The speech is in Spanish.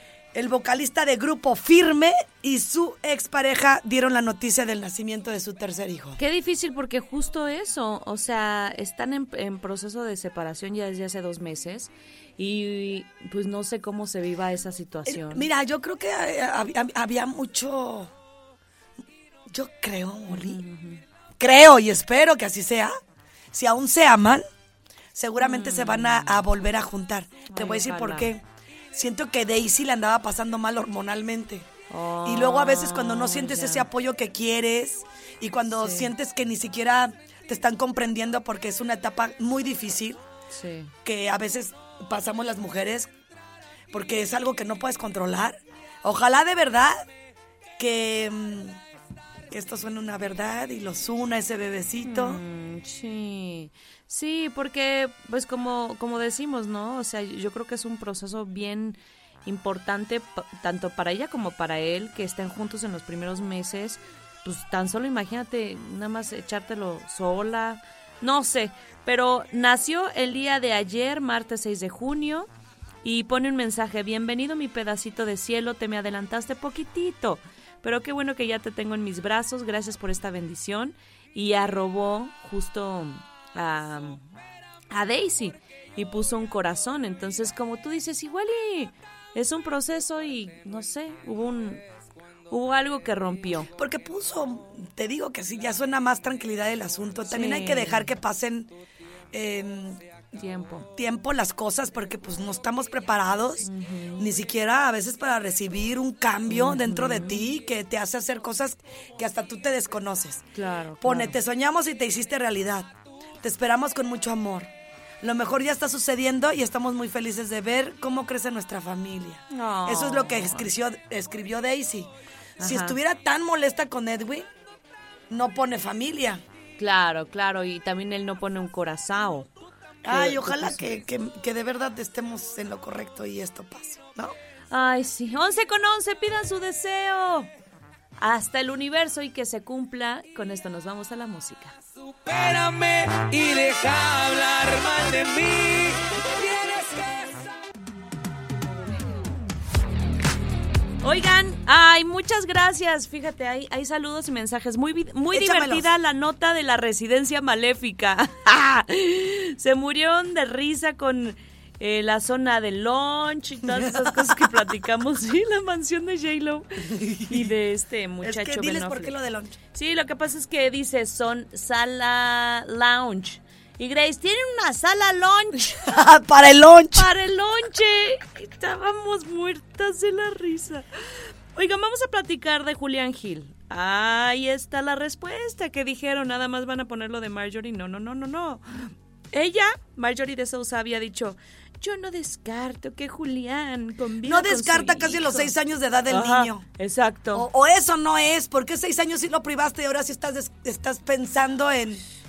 El vocalista de grupo Firme y su expareja dieron la noticia del nacimiento de su tercer hijo. Qué difícil porque justo eso, o sea, están en, en proceso de separación ya desde hace dos meses y pues no sé cómo se viva esa situación. Mira, yo creo que eh, había, había mucho. Yo creo, Molly. Creo y espero que así sea. Si aún se aman, seguramente se van a, a volver a juntar. Te Ay, voy a decir por qué. Siento que Daisy le andaba pasando mal hormonalmente. Y luego a veces cuando no sientes ese apoyo que quieres y cuando Sí. sientes que ni siquiera te están comprendiendo porque es una etapa muy difícil Sí. que a veces pasamos las mujeres porque es algo que no puedes controlar. Ojalá de verdad que, mm, esto suene una verdad y los una ese bebecito. Mm, sí, sí, porque pues como, como decimos, ¿no? O sea, yo creo que es un proceso bien importante tanto para ella como para él que estén juntos en los primeros meses. Pues tan solo imagínate nada más echártelo sola, no sé, pero nació el día de ayer, martes 6 de junio, y pone un mensaje, bienvenido mi pedacito de cielo, te me adelantaste poquitito, pero qué bueno que ya te tengo en mis brazos, gracias por esta bendición. Y arrobó justo a, a Daisy y puso un corazón, entonces como tú dices, igual y es un proceso y no sé, hubo un... Hubo algo que rompió. Porque puso, te digo que sí, ya suena más tranquilidad el asunto. También hay que dejar que pasen eh, Tiempo. tiempo las cosas porque pues no estamos preparados ni siquiera a veces para recibir un cambio dentro de ti que te hace hacer cosas que hasta tú te desconoces. Claro. Pone, claro. te soñamos y te hiciste realidad. Te esperamos con mucho amor. Lo mejor ya está sucediendo y estamos muy felices de ver cómo crece nuestra familia. Eso es lo que escribió, escribió Daisy. Si Ajá. estuviera tan molesta con Edwin, no pone familia. Claro, claro, y también él no pone un corazao. Ay, Que- ojalá que, que- que de verdad estemos en lo correcto y esto pase, ¿no? Ay, sí. 11 con 11, pidan su deseo. Hasta el universo y que se cumpla. Con esto nos vamos a la música. Espérame y deja hablar mal de mí. Tienes que Oigan, ay, muchas gracias. Fíjate, hay, hay saludos y mensajes. Muy, muy Échamelos. divertida la nota de la residencia maléfica. Se murieron de risa con eh, la zona de lunch y todas esas cosas que platicamos. Sí, la mansión de J-Lo y de este muchacho. es que diles por qué lo de lunch. Sí, lo que pasa es que dice son sala lounge. Y Grace, tienen una sala lunch Para el lunch. para el lonche. Estábamos muertas de la risa. Oigan, vamos a platicar de Julián Gil. Ahí está la respuesta que dijeron. Nada más van a ponerlo de Marjorie. No, no, no, no, no. Ella, Marjorie de Sousa, había dicho: Yo no descarto que Julián conviva No con su descarta casi los hijo". seis años de edad del Ajá, niño. Exacto. O, o eso no es, porque seis años sí lo privaste y ahora sí estás, estás pensando en,